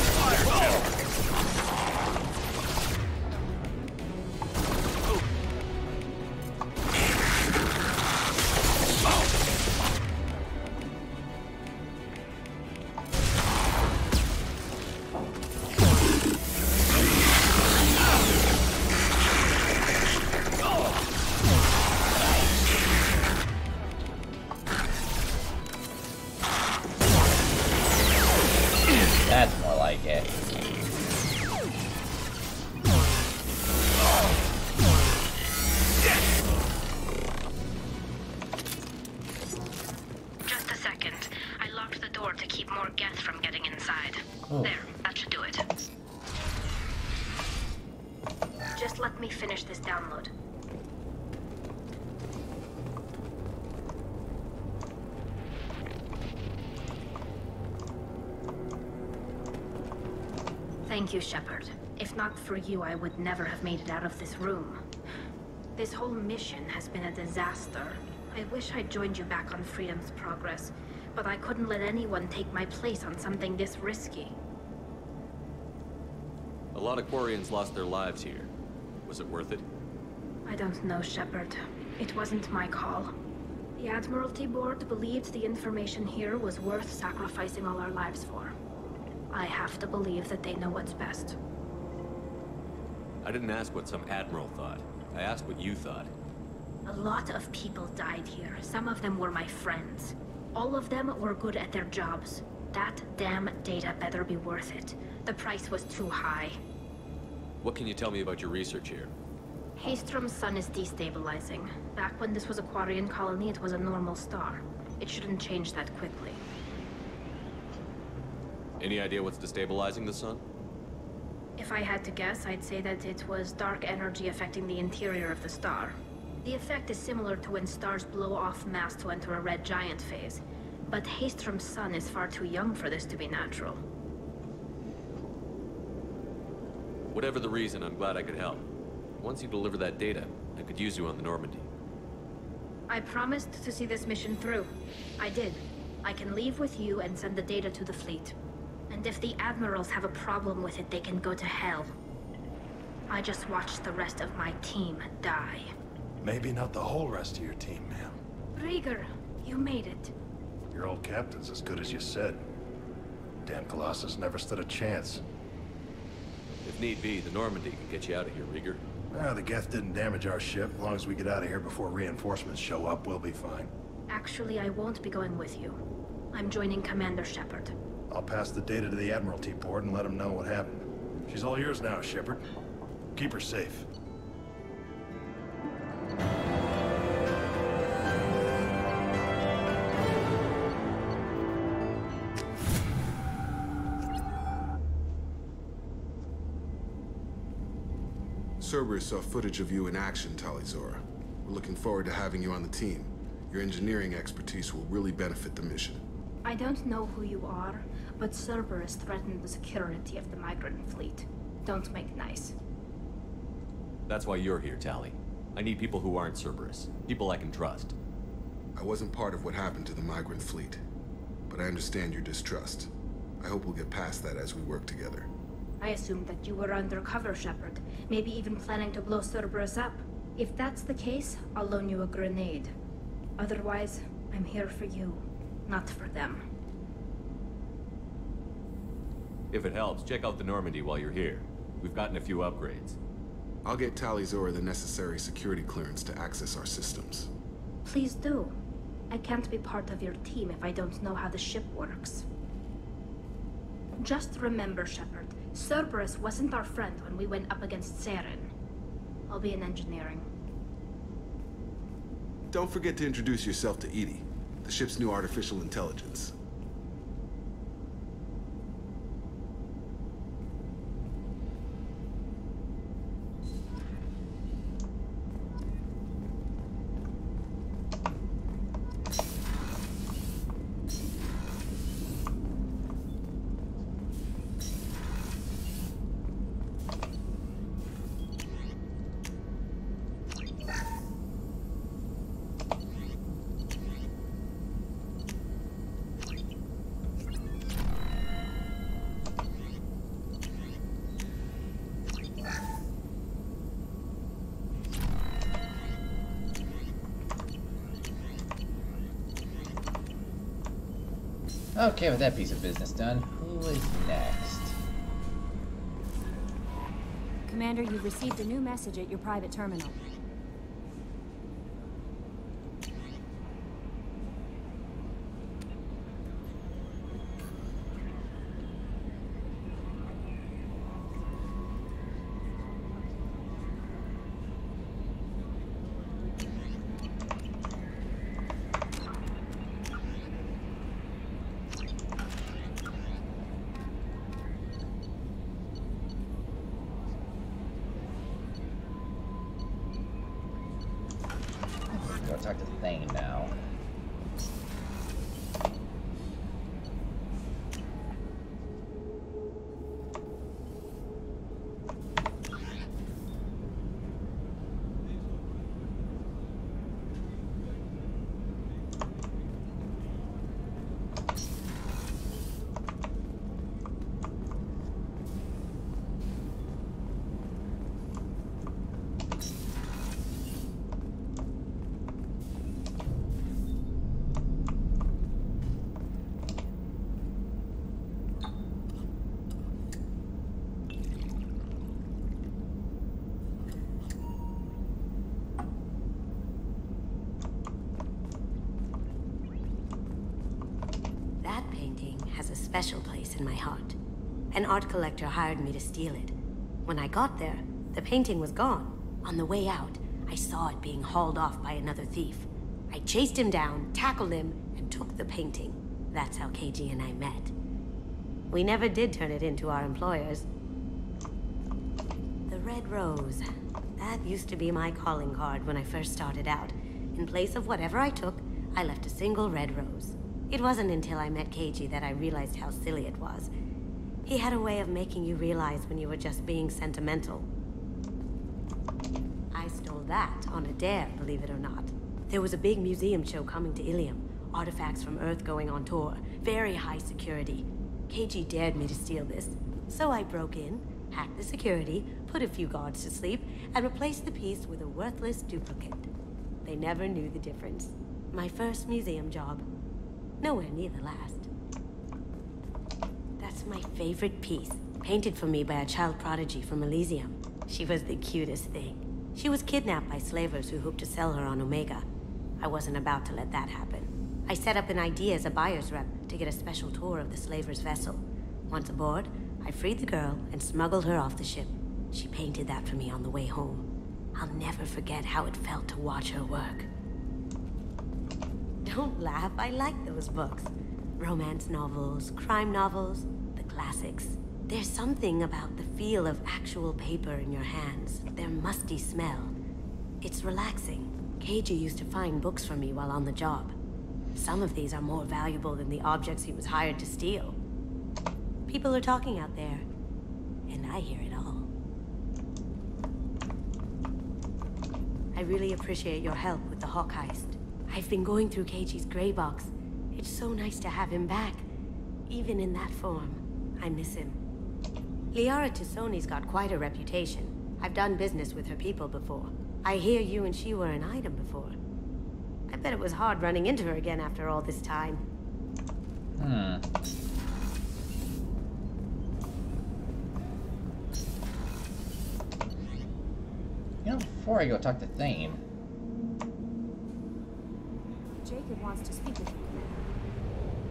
Thank you, Shepard. If not for you, I would never have made it out of this room. This whole mission has been a disaster. I wish I'd joined you back on Freedom's Progress, but I couldn't let anyone take my place on something this risky. A lot of Quarians lost their lives here. Was it worth it? I don't know, Shepard. It wasn't my call. The Admiralty Board believed the information here was worth sacrificing all our lives for. I have to believe that they know what's best. I didn't ask what some admiral thought. I asked what you thought. A lot of people died here. Some of them were my friends. All of them were good at their jobs. That damn data better be worth it. The price was too high. What can you tell me about your research here? Haestrom's sun is destabilizing. Back when this was a Quarian colony, it was a normal star. It shouldn't change that quickly. Any idea what's destabilizing the sun? If I had to guess, I'd say that it was dark energy affecting the interior of the star. The effect is similar to when stars blow off mass to enter a red giant phase. But Haestrom's sun is far too young for this to be natural. Whatever the reason, I'm glad I could help. Once you deliver that data, I could use you on the Normandy. I promised to see this mission through. I did. I can leave with you and send the data to the fleet. And if the admirals have a problem with it, they can go to hell. I just watched the rest of my team die. Maybe not the whole rest of your team, ma'am. Reegar, you made it. Your old captain's as good as you said. Damn Colossus never stood a chance. If need be, the Normandy can get you out of here, Reegar. Ah, the Geth didn't damage our ship. As long as we get out of here before reinforcements show up, we'll be fine. Actually, I won't be going with you. I'm joining Commander Shepard. I'll pass the data to the Admiralty board and let them know what happened. She's all yours now, Shepard. Keep her safe. Cerberus saw footage of you in action, Tali'Zorah. We're looking forward to having you on the team. Your engineering expertise will really benefit the mission. I don't know who you are, but Cerberus threatened the security of the migrant fleet. Don't make nice. That's why you're here, Tali. I need people who aren't Cerberus. People I can trust. I wasn't part of what happened to the migrant fleet, but I understand your distrust. I hope we'll get past that as we work together. I assumed that you were undercover, Shepard. Maybe even planning to blow Cerberus up. If that's the case, I'll loan you a grenade. Otherwise, I'm here for you, not for them. If it helps, check out the Normandy while you're here. We've gotten a few upgrades. I'll get Tali'Zorah the necessary security clearance to access our systems. Please do. I can't be part of your team if I don't know how the ship works. Just remember, Shepard, Cerberus wasn't our friend when we went up against Saren. I'll be in engineering. Don't forget to introduce yourself to EDI, the ship's new artificial intelligence. Okay, with that piece of business done, who is next? Commander, you've received a new message at your private terminal. Art collector hired me to steal it. When I got there, the painting was gone. On the way out, I saw it being hauled off by another thief. I chased him down, tackled him, and took the painting. That's how Keiji and I met. We never did turn it into our employers. The Red Rose. That used to be my calling card when I first started out. In place of whatever I took, I left a single red rose. It wasn't until I met Keiji that I realized how silly it was. He had a way of making you realize when you were just being sentimental. I stole that on a dare, believe it or not. There was a big museum show coming to Ilium. Artifacts from Earth going on tour. Very high security. Keiji dared me to steal this. So I broke in, hacked the security, put a few guards to sleep, and replaced the piece with a worthless duplicate. They never knew the difference. My first museum job. Nowhere near the last. My favorite piece, painted for me by a child prodigy from Elysium. She was the cutest thing. She was kidnapped by slavers who hoped to sell her on Omega. I wasn't about to let that happen. I set up an idea as a buyer's rep to get a special tour of the slaver's vessel. Once aboard, I freed the girl and smuggled her off the ship. She painted that for me on the way home. I'll never forget how it felt to watch her work. Don't laugh, I like those books. Romance novels, crime novels, classics. There's something about the feel of actual paper in your hands, their musty smell. It's relaxing. Keiji used to find books for me while on the job. Some of these are more valuable than the objects he was hired to steal. People are talking out there, and I hear it all. I really appreciate your help with the Hock heist. I've been going through Keiji's gray box. It's so nice to have him back, even in that form. I miss him. Liara T'Soni's got quite a reputation. I've done business with her people before. I hear you and she were an item before. I bet it was hard running into her again after all this time. Hmm. You know, before I go talk to Thane, Jacob wants to speak with you, Commander. I'm gonna